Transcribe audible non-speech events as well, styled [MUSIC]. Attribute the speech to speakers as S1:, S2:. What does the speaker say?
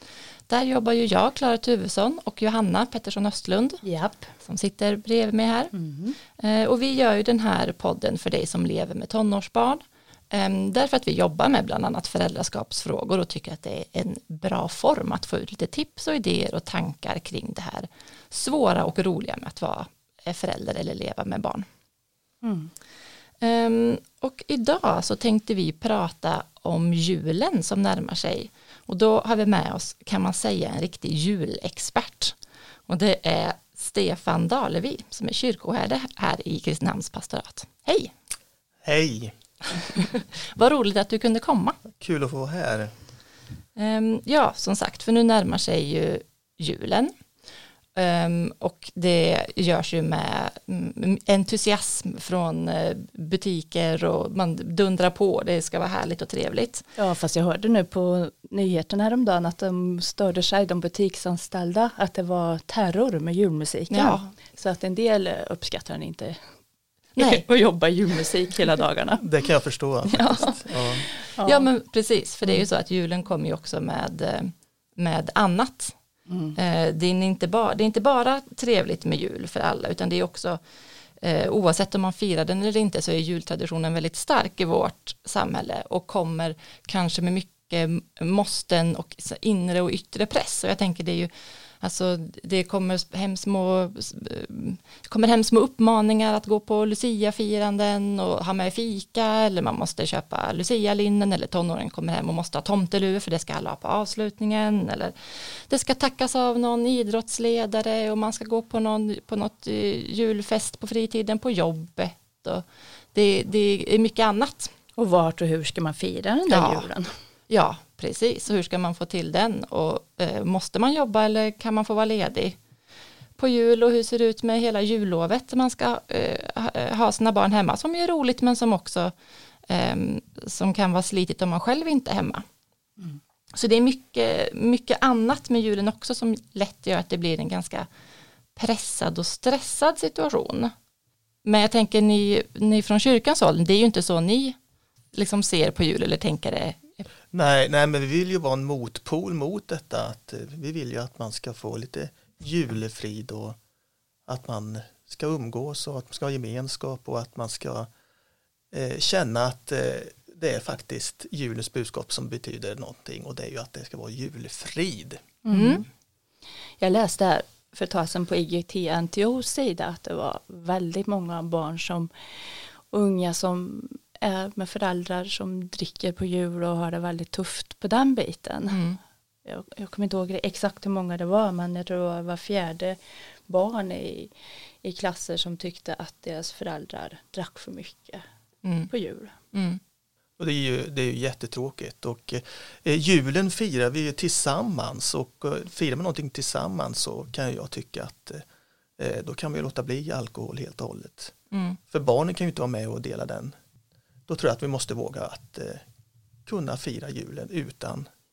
S1: Där jobbar ju jag, Klara Tuvesson och Johanna Pettersson Östlund
S2: Japp.
S1: som sitter bredvid mig här.
S2: Mm.
S1: Eh, Och vi gör ju den här podden för dig som lever med tonårsbarn. Ehm, Därför att vi jobbar med bland annat föräldraskapsfrågor och tycker att det är en bra form att få ut lite tips och idéer och tankar kring det här svåra och roliga med att vara eh, förälder eller leva med barn.
S2: Mm.
S1: Ehm, och idag så tänkte vi prata om julen som närmar sig. Och då har vi med oss, kan man säga, en riktig julexpert. Och det är Stefan Dalevi som är kyrkoherde här i Kristinehamns pastorat. Hej!
S3: Hej, [LAUGHS]
S1: Vad roligt att du kunde komma.
S3: kul att få vara här.
S1: Ehm, ja, som sagt, för nu närmar sig ju julen. Ehm, och det görs ju med mm, entusiasm från eh, butiker och man dundrar på, det ska vara härligt och trevligt.
S2: Ja, fast jag hörde nu på nyheterna häromdagen att de störde sig, de butiksanställda, att det var terror med julmusiken.
S1: Ja.
S2: Så att en del uppskattar den inte.
S1: Nej. [LAUGHS]
S2: och jobba julmusik hela dagarna.
S3: Det kan jag förstå.
S1: Ja.
S3: Ja.
S1: Ja. men precis, för det är ju så att julen kommer ju också med, eh, med annat.
S2: Mm.
S1: Eh, det är, inte bara, det är inte bara trevligt med jul för alla utan det är också eh, oavsett om man firar den eller inte så är jultraditionen väldigt stark i vårt samhälle och kommer kanske med mycket måsten och inre och yttre press och jag tänker det är ju Alltså det kommer hem små, kommer hem små uppmaningar att gå på Lucia-firanden och ha med fika eller man måste köpa Lucia-linnen eller tonåringen kommer hem och måste ha tomtelur för det ska alla ha på avslutningen eller det ska tackas av någon idrottsledare och man ska gå på, någon, på något eh, julfest på fritiden på jobbet och det, det är mycket annat.
S2: Och vart och hur ska man fira den där
S1: Ja.
S2: julen?
S1: Ja, precis. Hur ska man få till den? Och eh, måste man jobba eller kan man få vara ledig på jul? Och hur ser det ut med hela jullovet? Man ska eh, ha- ha sina barn hemma som är roligt men som också eh, som kan vara slitigt om man själv inte är hemma. Så det är mycket, mycket annat med julen också som lätt gör att det blir en ganska pressad och stressad situation. Men jag tänker ni, ni från kyrkans håll, det är ju inte så ni liksom ser på jul eller tänker det
S3: Nej, nej, men vi vill ju vara en motpol mot detta. Att, eh, vi vill ju att man ska få lite julefrid och att man ska umgås och att man ska ha gemenskap och att man ska eh, känna att eh, det är faktiskt julens budskap som betyder någonting och det är ju att det ska vara julfrid.
S1: Mm.
S2: Jag läste här för ett tag sedan på IGT-NTOs sida att det var väldigt många barn som unga som är med föräldrar som dricker på jul och har det väldigt tufft på den biten.
S1: Mm.
S2: Jag, jag kommer inte ihåg exakt hur många det var men jag tror det var fjärde barn i, i klasser som tyckte att deras föräldrar drack för mycket
S1: Mm.
S2: på jul.
S1: Mm.
S3: Och det är ju, det är ju jättetråkigt och eh, julen firar vi ju tillsammans och eh, firar man någonting tillsammans så kan jag tycka att eh, då kan vi låta bli alkohol helt och hållet.
S1: Mm.
S3: För barnen kan ju inte vara med och dela den. Då tror jag att vi måste våga att eh, kunna fira julen utan,